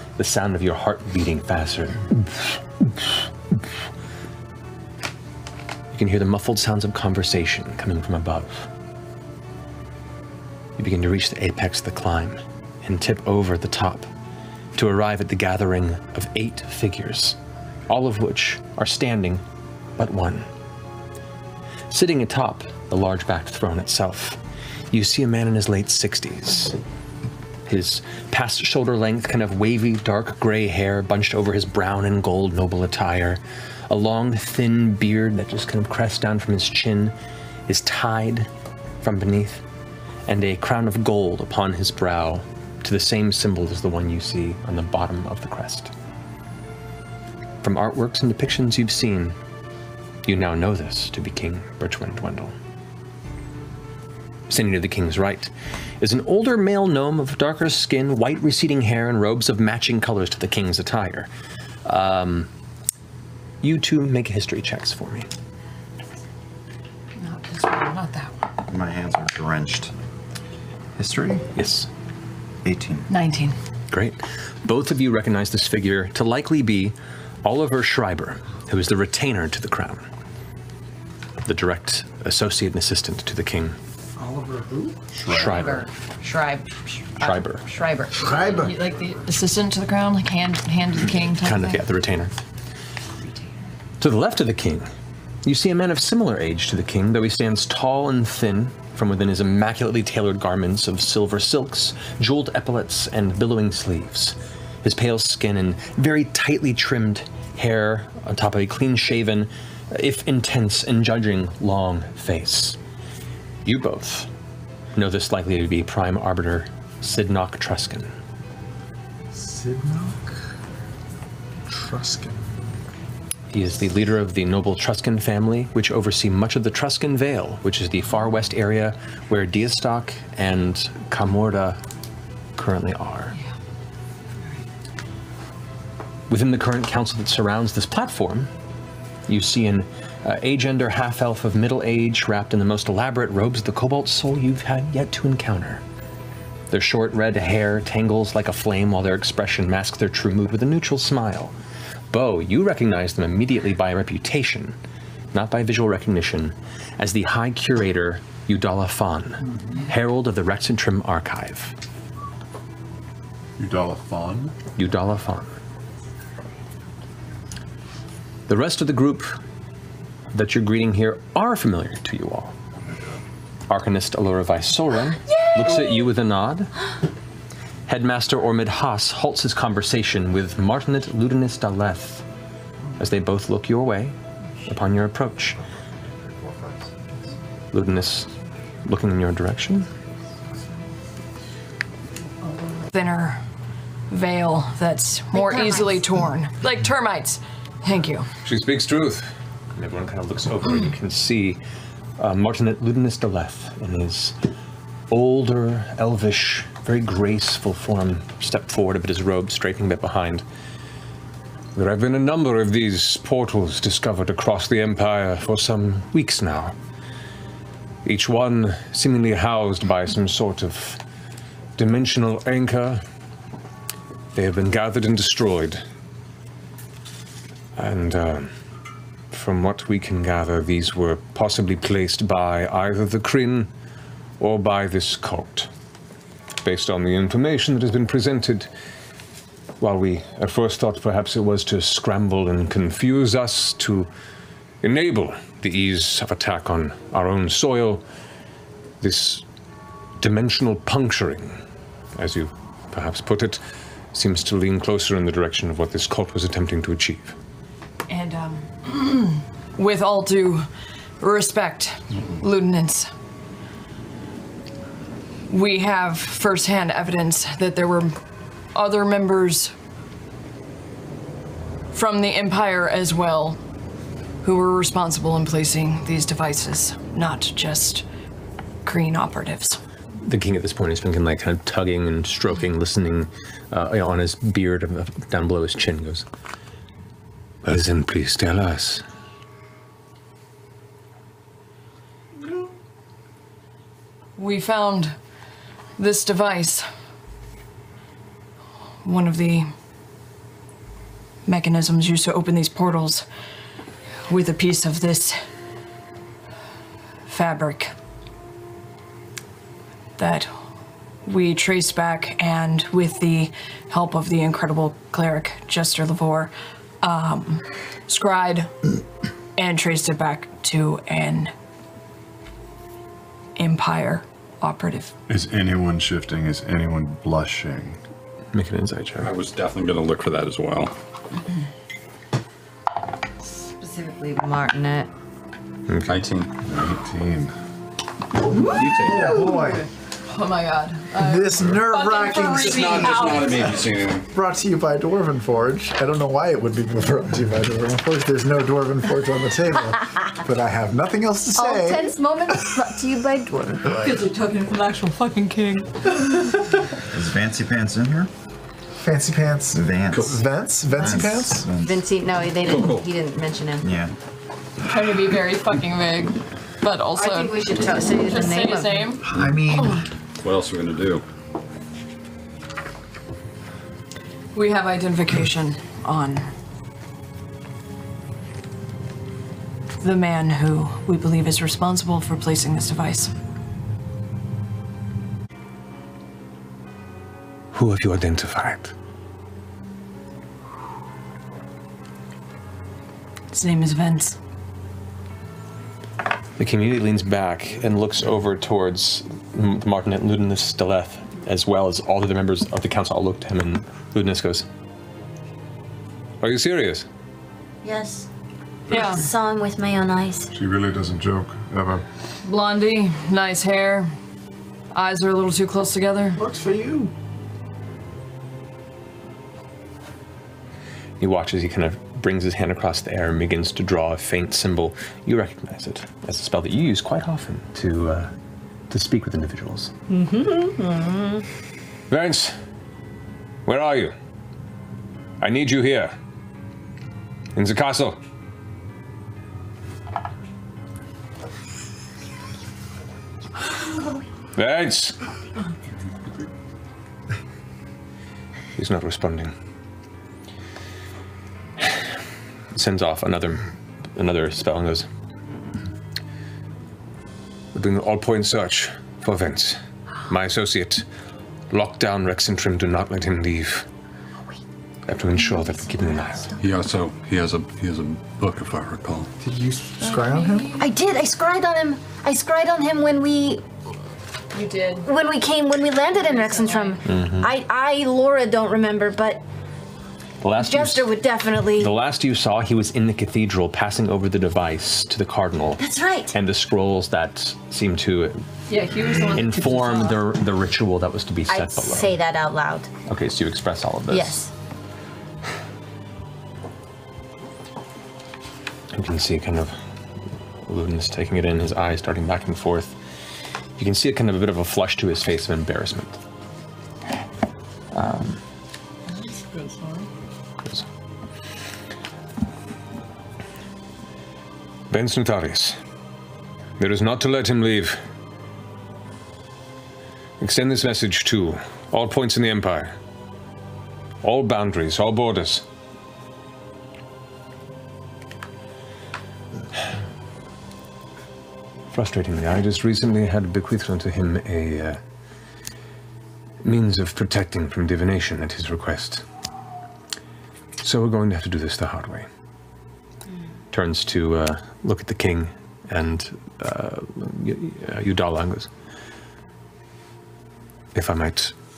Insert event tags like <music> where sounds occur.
the sound of your heart beating faster. You can hear the muffled sounds of conversation coming from above. You begin to reach the apex of the climb and tip over the top to arrive at the gathering of eight figures, all of which are standing but one. Sitting atop the large backed throne itself, you see a man in his late 60s. His past shoulder length, kind of wavy, dark gray hair bunched over his brown and gold noble attire. A long, thin beard that just kind of crests down from his chin is tied from beneath, and a crown of gold upon his brow to the same symbol as the one you see on the bottom of the crest. From artworks and depictions you've seen, you now know this to be King Bertrand Dwendal. Standing to the king's right is an older male gnome of darker skin, white receding hair, and robes of matching colors to the king's attire. Um, you two make history checks for me. Not this one, not that one. My hands are drenched. History? Yes. 18. 19. Great. Both of you recognize this figure to likely be Oliver Schreiber, who is the retainer to the crown, the direct associate and assistant to the king. Oliver who? Schreiber. Schreiber. Schreiber. Schreiber. Schreiber. You- Like the assistant to the crown, like hand hand to the king type Kind of, thing? yeah, the retainer. To the left of the king, you see a man of similar age to the king, though he stands tall and thin from within his immaculately tailored garments of silver silks, jeweled epaulets, and billowing sleeves. His pale skin and very tightly trimmed hair on top of a clean shaven, if intense and judging, long face. You both know this likely to be Prime Arbiter Sidnock Truscan. Sidnock Truscan. He is the leader of the noble Truscan family, which oversee much of the Truscan Vale, which is the far west area where Deastok and Kamordah currently are. Within the current council that surrounds this platform, you see an uh, agender half-elf of middle age wrapped in the most elaborate robes of the Cobalt Soul you've had yet to encounter. Their short red hair tangles like a flame while their expression masks their true mood with a neutral smile. Bo, you recognize them immediately by reputation, not by visual recognition, as the High Curator Udala Fan, Herald of the Rexxentrum Archive. Udala Fawn. Udala Fan. The rest of the group that you're greeting here are familiar to you all. Arcanist Allura Vysora <gasps> looks at you with a nod. Headmaster Ormid Haas halts his conversation with Martinet Ludinus Da'leth as they both look your way upon your approach. Ludinus looking in your direction. Thinner veil that's more easily torn. Like termites. Thank you. She speaks truth. And everyone kind of looks over and you can see uh, Martinet Ludinus Da'leth in his older, elvish, very graceful form step forward a bit, his robe straining a bit behind. There have been a number of these portals discovered across the Empire for some weeks now. Each one seemingly housed by some sort of dimensional anchor. They have been gathered and destroyed. And um, from what we can gather, these were possibly placed by either the Kryn or by this cult. Based on the information that has been presented, while we at first thought perhaps it was to scramble and confuse us to enable the ease of attack on our own soil, This dimensional puncturing, as you perhaps put it, seems to lean closer in the direction of what this cult was attempting to achieve. And um, with all due respect, Lieutenants, we have firsthand evidence that there were other members from the Empire as well who were responsible in placing these devices, not just Kryn operatives. The king at this point has been like kind of tugging and stroking, listening uh, on his beard down below his chin. Goes, well, then please tell us. We found this device. One of the mechanisms used to open these portals with a piece of this fabric that we traced back and with the help of the incredible cleric Jester Lavorre, um, scried and traced it back to an Empire operative. Is anyone shifting? Is anyone blushing? Make an insight check. I was definitely going to look for that as well. Specifically, Martinet. 19. 19. You take that Boy, Oh my god. <laughs> this nerve-wracking Fucking scene freaking out. amazing. <laughs> brought to you by Dwarven Forge. I don't know why it would be <laughs> brought to you by Dwarven Forge. There's no Dwarven Forge on the table, but I have nothing else to All say. tense moments brought to you by Dwarven Forge. Kids are talking from the actual fucking king. Is Fancy Pants in here? Fancy pants. Vance. Vents? Vency pants? Vance. Vinci, no, they didn't. cool. He didn't mention him. Yeah. Trying to be very fucking vague, but also I think we should tell, say the just say name his of name. I mean, What else are we going to do? We have identification on the man who we believe is responsible for placing this device. Who have you identified? His name is Vince. The community leans back and looks over towards M- the Martinet Ludinus Da'leth, as well as all the other members of the council all look to him, and Ludinus goes, Are you serious? Yes. Yeah. Saw him with my own eyes. She really doesn't joke, ever. Blondie, nice hair. Eyes are a little too close together. works for you. He watches, he kind of brings his hand across the air and begins to draw a faint symbol. You recognize it as a spell that you use quite often to uh, to speak with individuals. Mm-hmm. Vance, where are you? I need you here. In the castle. Vance! He's not responding sends off another another spell and goes. We're doing an all-point search for Vence. My associate, lock down Rexxentrum. Do not let him leave. I have to ensure that we're keeping an eye on him. He also he has a he has a book, if I recall. Did you scry on him? I did. I scried on him. I scried on him when we You did. when we came when we landed in Rexxentrum. Mm-hmm. I I Laura don't remember, but The last you s- would definitely. the last you saw, he was in the cathedral, passing over the device to the cardinal, That's right. and the scrolls that seem to Yeah, he was the one. inform the the ritual that was to be set I'd below. say that out loud. Okay, so you express all of this. Yes. You can see kind of Ludinus taking it in, his eyes darting back and forth. You can see a kind of a bit of a flush to his face of embarrassment. Um, Vence Notarius, there is not to let him leave. Extend this message to all points in the Empire, all boundaries, all borders. Frustratingly, I just recently had bequeathed unto him a uh, means of protecting from divination at his request. So we're going to have to do this the hard way. Turns to uh, look at the king And uh, uh, Udala goes, If I might